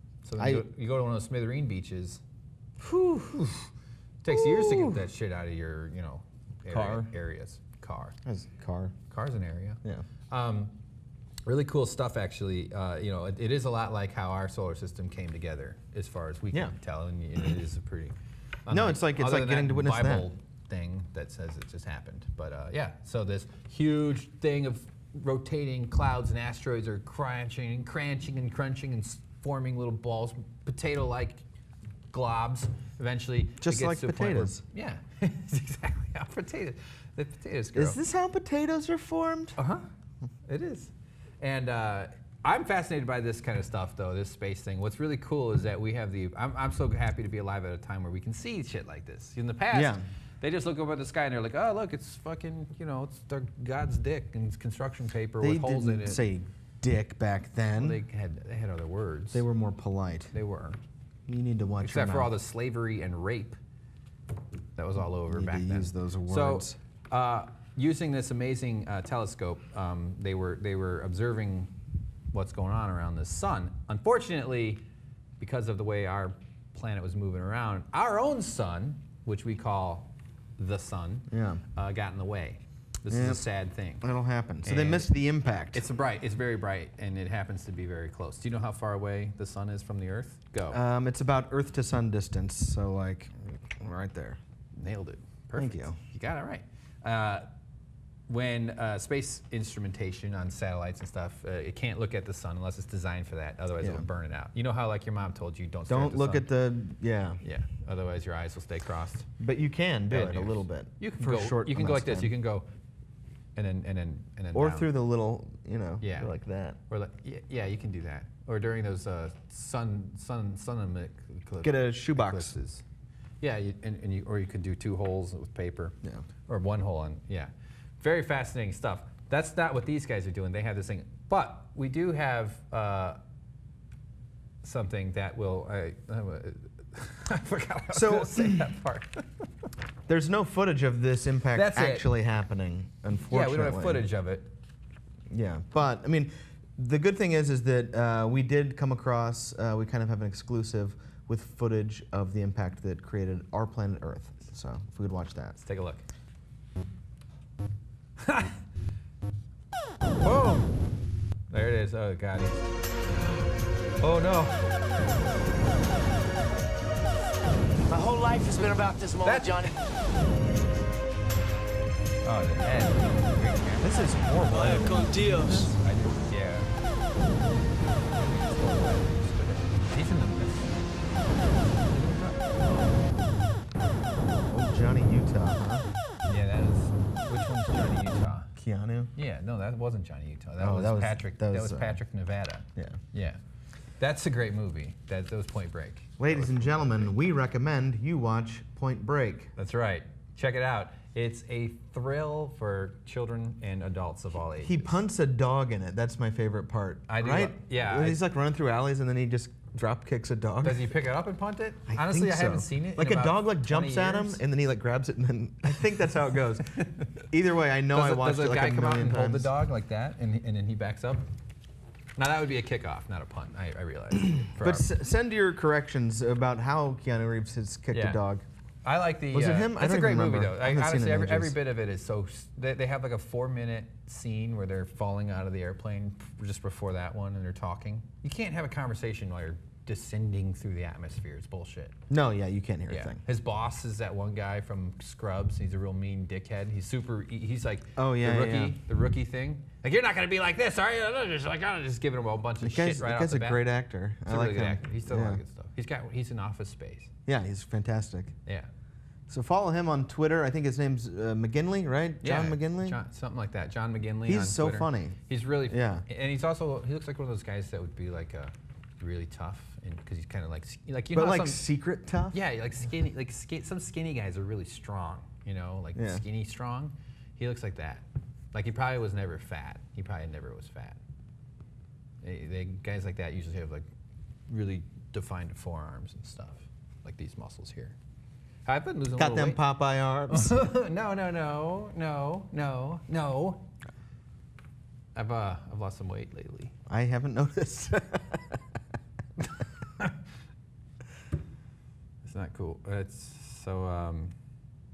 So I- you, go, you go to one of those smithereen beaches. Whew, takes years to get that shit out of your, you know, area- Car. areas. Car. That's a car. Car's an area. Yeah. Um, really cool stuff, actually. Uh, you know, it, it is a lot like how our solar system came together, as far as we Yeah. can tell, and it is a pretty. No, it's like- it's like getting that to witness that. Bible thing that says it just happened, but uh, yeah. So this huge thing of rotating clouds and asteroids are crunching and cranching and crunching and forming little balls, potato-like globs. Eventually, Just like to where- potatoes. yeah, it's exactly how potatoes. The potatoes grow. Is this how potatoes are formed? Uh huh. It is. And uh, I'm fascinated by this kind of stuff, though, this space thing. What's really cool is that we have the. I'm, I'm so happy to be alive at a time where we can see shit like this. In the past, Yeah. they just look up at the sky and they're like, oh, look, it's fucking, you know, it's God's dick and it's construction paper They with holes in didn't it. say dick back then. They had, they had other words. They were more polite. They were. You need to watch Except for all the slavery and rape that was all over Need back to then. use those words. So, uh, using this amazing uh, telescope, um, they were they were observing what's going on around the sun. Unfortunately, because of the way our planet was moving around, our own sun, which we call the sun, Yeah. uh, got in the way. This Yeah. is a sad thing. That'll happen. So they missed the impact. It's bright. It's very bright, and it happens to be very close. Do you know how far away the sun is from the Earth? Go. um, it's about Earth to Sun distance. So like, right there. Nailed it. Perfect. Thank you. You got it right. Uh, when uh, space instrumentation on satellites and stuff, uh, it can't look at the sun unless it's designed for that. Otherwise, Yeah. it'll burn it out. You know how like your mom told you don't. stare Don't the look sun? at the yeah. Yeah. Otherwise, your eyes will stay crossed. But you can do Bad it a little bit. You can go. short you can go like this. You can go, and then and then and then. Or down. through the little, you know, Yeah. like that. Or like yeah, yeah, you can do that. Or during those uh, sun sun sun eclipse, Get a shoebox. eclipses. Yeah, you, and, and you, or you could do two holes with paper. Yeah. Or one hole on. Yeah. Very fascinating stuff. That's not what these guys are doing. They have this thing, but we do have uh, something that will. I, I forgot. How I So- say that part. There's no footage of this impact That's it. actually happening, unfortunately. yeah, we don't have footage of it. Yeah, but I mean, the good thing is, is that uh, we did come across. Uh, we kind of have an exclusive with footage of the impact that created our planet Earth. So if we could watch that. Let's take a look. Boom! Oh. There it is. Oh god. Oh no. My whole life has been about this moment, That- Johnny. Oh, the head. This is horrible. Vaya con Dios. No, that wasn't Johnny Utah. That, Oh, was, that was- Patrick. that That was, was, uh, Patrick Nevada. Yeah. Yeah. That's a great movie. That, that was Point Break. Ladies and gentlemen, we recommend you watch Point Break. That's right. Check it out. It's a thrill for children and adults of all ages. He punts a dog in it. That's my favorite part. I do Right? yeah, When I- He's like running through alleys and then he just drop kicks a dog. Does he pick it up and punt it? I Honestly, I haven't seen it. Like a dog like 20 jumps at him and then he like grabs it and then I think that's how it goes. Either way, I know does I a, watched does it a guy come out and hold the dog like that, and, and then he backs up? Now that would be a kickoff, not a punt. I, I realize. But our- send your corrections about how Keanu Reeves has kicked Yeah. a dog. I like the. Was it uh, him? I It's a great movie remember. though. I I, honestly, it every, every bit of it is so. They, they have like a four-minute scene where they're falling out of the airplane just before that one, and they're talking. You can't have a conversation while you're descending through the atmosphere. It's bullshit. No, yeah, you can't hear a thing. His boss is that one guy from Scrubs. He's a real mean dickhead. He's super. He's like Oh, yeah, the rookie, yeah. the rookie thing. Like you're not gonna be like this, are you? Just like I'm just giving him a bunch of shit right the off guy's the a bat. great actor. He's I a like really good him. actor. He's still a lot of good stuff. He's got. He's in Office Space. yeah, he's fantastic. Yeah. So follow him on Twitter. I think his name's uh, McGinley, right? John yeah, McGinley. John, something like that. John McGinley. He's so Twitter. funny. He's really. Yeah. And he's also. He looks like one of those guys that would be like a, really tough, and because he's kind of like like you but know like some, secret tough. yeah like skinny like some skinny guys are really strong. You know like Yeah. skinny strong. He looks like that. Like he probably was never fat. He probably never was fat. They, they guys like that usually have like really defined forearms and stuff, like these muscles here. I've been losing Got them weight. Popeye arms. no, no, no, no, no, no. I've uh, I've lost some weight lately. I haven't noticed. It's not cool. It's so um.